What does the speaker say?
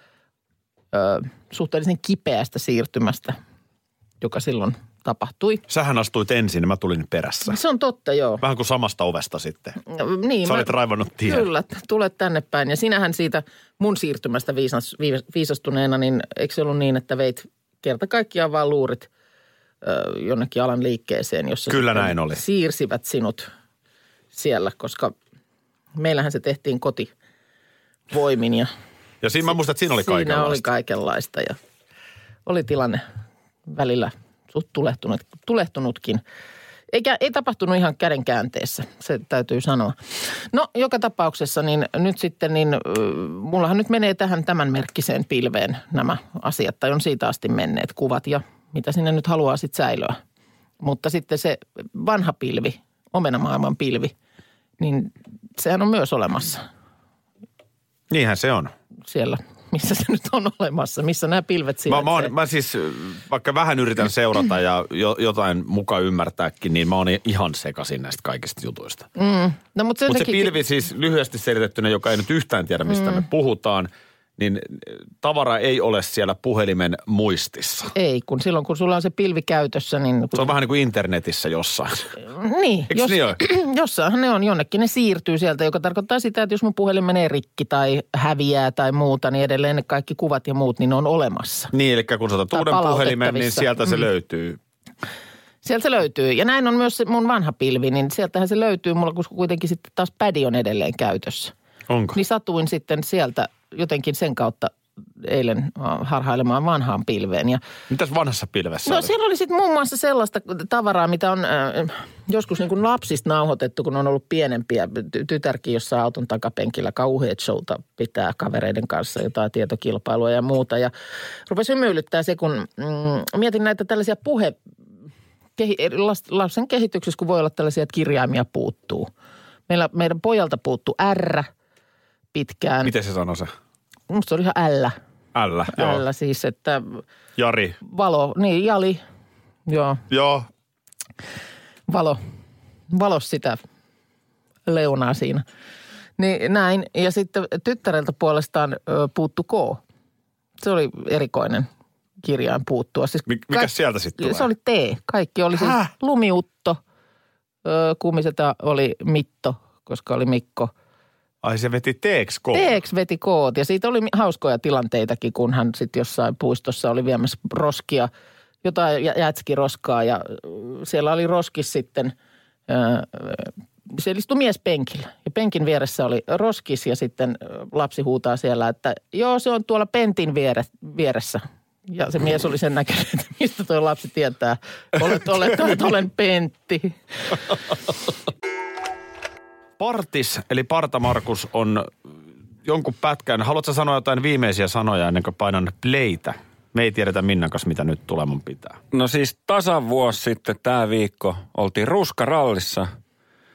ö, suhteellisen kipeästä siirtymästä, joka silloin tapahtui. Sähän astuit ensin ja mä tulin perässä. Se on totta, joo. Vähän kuin samasta ovesta sitten. Niin, Sä olit raivannut tien. Kyllä, tulet tänne päin. Ja sinähän siitä mun siirtymästä viisas, viis- viisastuneena, niin eikö se ollut niin, että veit kerta kaikkiaan vaan luurit ö, jonnekin alan liikkeeseen, jossa Kyllä näin oli. siirsivät sinut siellä, koska meillähän se tehtiin kotivoimin ja Ja siinä mä muistan, että siinä oli siinä oli kaikenlaista. kaikenlaista ja oli tilanne välillä tulehtunut, tulehtunutkin. Eikä, ei tapahtunut ihan käden käänteessä, se täytyy sanoa. No, joka tapauksessa niin nyt sitten, niin mullahan nyt menee tähän tämän merkkiseen pilveen nämä asiat, tai on siitä asti menneet kuvat ja mitä sinne nyt haluaa sitten säilöä. Mutta sitten se vanha pilvi, omenamaailman pilvi, niin sehän on myös olemassa Niinhän se on. siellä, missä se nyt on olemassa, missä nämä pilvet Mä, sijaitsee. mä, oon, mä siis, vaikka vähän yritän seurata ja jo, jotain muka ymmärtääkin, niin mä oon ihan sekasin näistä kaikista jutuista. Mm. No, mutta Mutta se pilvi siis lyhyesti selitettynä, joka ei nyt yhtään tiedä, mistä mm. me puhutaan, niin tavara ei ole siellä puhelimen muistissa. Ei, kun silloin kun sulla on se pilvi käytössä, niin... Se on vähän niin kuin internetissä jossain. Niin, Eiks niin ole? jossain ne on jonnekin, ne siirtyy sieltä, joka tarkoittaa sitä, että jos mun puhelin menee rikki tai häviää tai muuta, niin edelleen ne kaikki kuvat ja muut, niin ne on olemassa. Niin, eli kun sä otat uuden puhelimen, niin sieltä se Mm. löytyy. Sieltä se löytyy. Ja näin on myös se mun vanha pilvi, niin sieltähän se löytyy mulla, koska kuitenkin sitten taas pädi on edelleen käytössä. Onko? Niin satuin sitten sieltä jotenkin sen kautta eilen äh, harhailemaan vanhaan pilveen. Ja Mitäs vanhassa pilvessä No oli? siellä oli sitten muun muassa sellaista tavaraa, mitä on äh, joskus niin kuin lapsista nauhoitettu, kun on ollut pienempiä. Ty- tytärkin jossain auton takapenkillä kauheat showta pitää kavereiden kanssa, jotain tietokilpailua ja muuta. Ja rupesi hymyilyttää se, kun mm, mietin näitä tällaisia puhe, kehi, lapsen kehityksessä, kun voi olla tällaisia, että kirjaimia puuttuu. Meillä, meidän pojalta puuttuu R pitkään. Miten se sanoi se? Musta se oli ihan L. Ällä. Joo. L siis, että Jari. valo, niin Jali, joo, Joo. valo, valo sitä leunaa siinä. Niin näin. Ja sitten tyttäreltä puolestaan ö, puuttu K. Se oli erikoinen kirjain puuttua. Siis Mik- mikäs sieltä sitten tulee? Se oli T. Kaikki oli siis Häh? lumiutto. Ö, Kuumiseta oli Mitto, koska oli Mikko. Ai se veti teeks Teeks veti koot ja siitä oli hauskoja tilanteitakin, kun hän sitten jossain puistossa oli viemässä roskia, jotain jä- jätskiroskaa. Ja siellä oli roskis sitten, se istui mies penkillä. Ja penkin vieressä oli roskis ja sitten lapsi huutaa siellä, että joo se on tuolla pentin viere, vieressä. Ja se mies oli sen näköinen, että mistä tuo lapsi tietää, olet, olet, olet olen pentti. Partis, eli Parta Markus on jonkun pätkän. Haluatko sanoa jotain viimeisiä sanoja ennen kuin painan playtä? Me ei tiedetä Minnan kanssa, mitä nyt tuleman pitää. No siis tasan vuosi sitten tämä viikko oltiin Ruskarallissa.